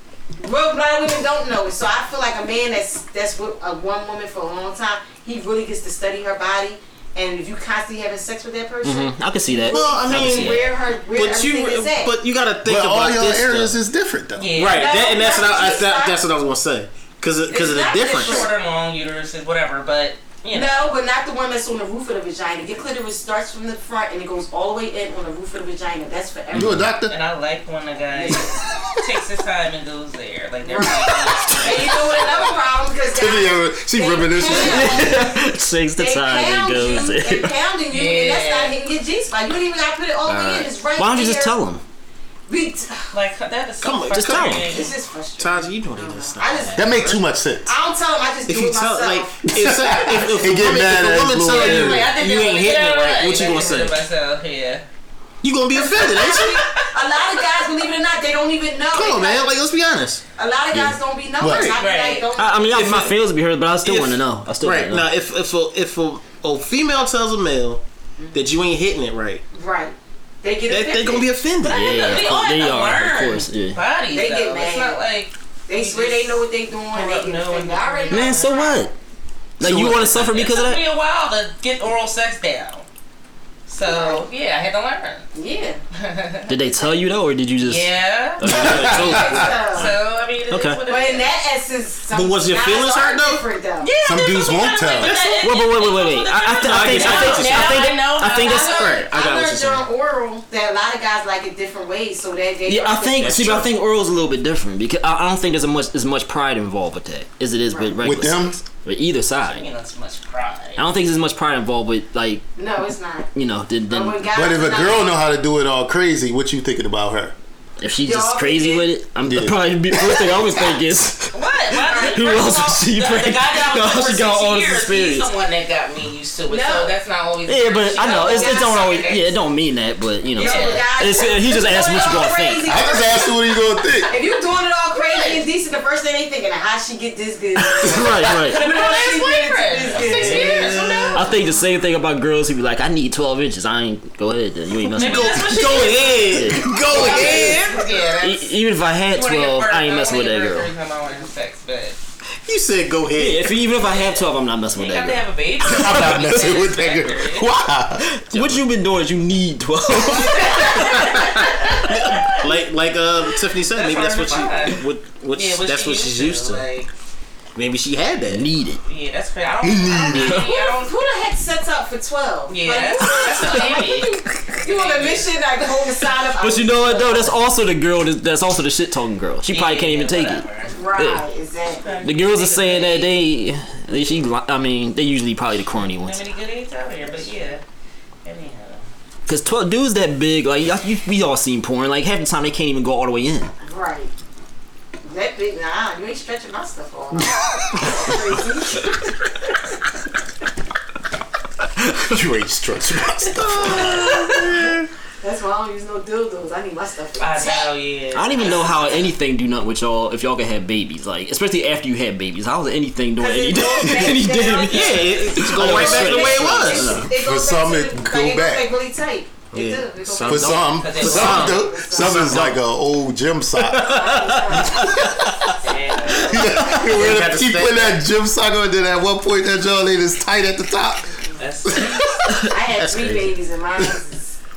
Well, black women don't know it, so I feel like a man that's that's with a one woman for a long time, he really gets to study her body, and if you constantly having sex with that person, I can see that. Well, I can mean, see that. where her where But everything you is at. but you gotta think But all about y'all this. areas though. is different though. Yeah. Right, No, that, and that's what I, I, that's that, not- that's what I was gonna say, because because of the not difference. different. Shorter, long uteruses, whatever, but you know. no, but not the one that's on the roof of the vagina. Your clitoris starts from the front and it goes all the way in on the roof of the vagina. That's for You a everyone. doctor? And I like when a guy takes his time and goes there. Like, they're like, and you know what another problem because Yeah, She reminiscing. Takes the They time pound and goes. you, they pounding you, and that's Yeah. not hitting your G spot. You don't even gotta put it all the way in. It's right Why don't you just there. tell him? We- like that is so Come on, just tell him. frustrating. This is frustrating. Todd, you don't even listen. I just That make too much sense. I don't tell him. I just If do you it tell, myself. like, if, if, if, He a get woman, mad if at a woman his tell lawyer. you Like, I think you that ain't was- hitting yeah, it right, what you I gonna consider say? Myself, yeah. You gonna be offended, ain't you? a lot of guys, believe it or not, they don't even know. Come on, Like, man. Like, let's be honest. A lot of guys don't be knowing. Right. I, be Right. like, don't, I, I mean, I, my feelings be hurt, but I still if- want to know. I still Right want to know. now, if if a, if a, a female tells a male that you ain't hitting it right, right. They get they offended. they gonna be offended. yeah, yeah, we of all course, have they to are, of learn. course. Yeah. Bodies, They get though. It's mad. not like they swear they know what they doing. They get No, offended. no. I already know. Man, so what? Like you what? want to suffer it because of took me that? a while to get oral sex down. So yeah, I had to learn. Yeah. Did they tell you though, or did you just? Yeah. Okay, they told you. So, So I mean, it is Okay. what it but is. in that essence, some But was your guys feelings are hurt, though? different, though? Yeah, Some there's dudes something won't like tell. that. Wait, wait, wait, wait, wait. I, I, th- I think, I think, I think, I think, Now I think that's I know. right. I got I what you're learned saying. during oral that a lot of guys like it different ways, so that they Yeah, I think. That's See, but I true. think oral's a little bit different because I, I don't think there's a much as much pride involved with that as it is with regular With them? sex. with either You side. know, it's much I pride. don't think there's as much pride involved with like no, it's not. you know than, But, when than guys But if are a not- girl know how to do it all crazy, what you thinking about her? if she's Y'all just crazy think- with it. I'm Yeah. probably be, first thing I always think is What? Why- Who else first of all, is she the, the guy bringing? that I was No, with for she got six all this years, experience. He's the one that got me used to No. it. So that's not always. yeah, but I know it's, it guys don't suck always at yeah it don't mean that, but you know Yo, what I'm guys, saying. It's, he just asked what you gonna think. I just asked her what are you gonna think. If you doing it all crazy and decent, the first thing they thinking, how she get this good? right, right. Last boyfriend, six years. Who knows? I think the same thing about girls who be like, I need 12 inches. I ain't go ahead. Then. You ain't messing Maybe with that's that. what she Go ahead, go ahead. Yeah, that's- E- even if I had You wanna get 12, burnt, I ain't don't messing with wanna that get girl. burnt every time I wanna have sex, but You said go ahead. Yeah, if even if I have twelve, I'm not messing with You have that. to have a baby. I'm not messing with that girl. Why? girl. What you've been doing is you need twelve. Like like uh, Tiffany said, maybe that's what That's she what, what Yeah, she- that's what she's used to. Like, maybe she had that. need it. yeah, that's crazy. I don't. I don't, I um, Who the heck sets up for 12? don't yeah, that's, that's a baby. Like, you on a mission, like, hold the sign up. But you know what though? That's also the girl. That, that's also the shit talking girl. She probably can't even take it. Right, exactly. The girls are saying that they, they she. li- I mean, they usually probably the corny ones. Nobody good ain't out here, but yeah. Anyhow. Cause twelve dudes that big, like y'all- you, we all seen porn. Like half the time they can't even go all the way in. Right. That big, nah, you ain't stretching my stuff all Crazy. You ain't stretching my stuff. That's why I don't use no dildos. I need my stuff. I know, yeah. I don't even know how anything do nothing with y'all if y'all can have babies. Like especially after you have babies, how is anything doing any, any Yeah, damn? it- it's going right back to the way it was. For some, it go back. It goes really tight. It Yeah. do. It go Some- For some, But for they some, though, some is like an old gym sock. yeah. got the Keep stick. putting that gym sock on, then at one point that joint is tight at the top. That's, back. I had three crazy. babies and mine is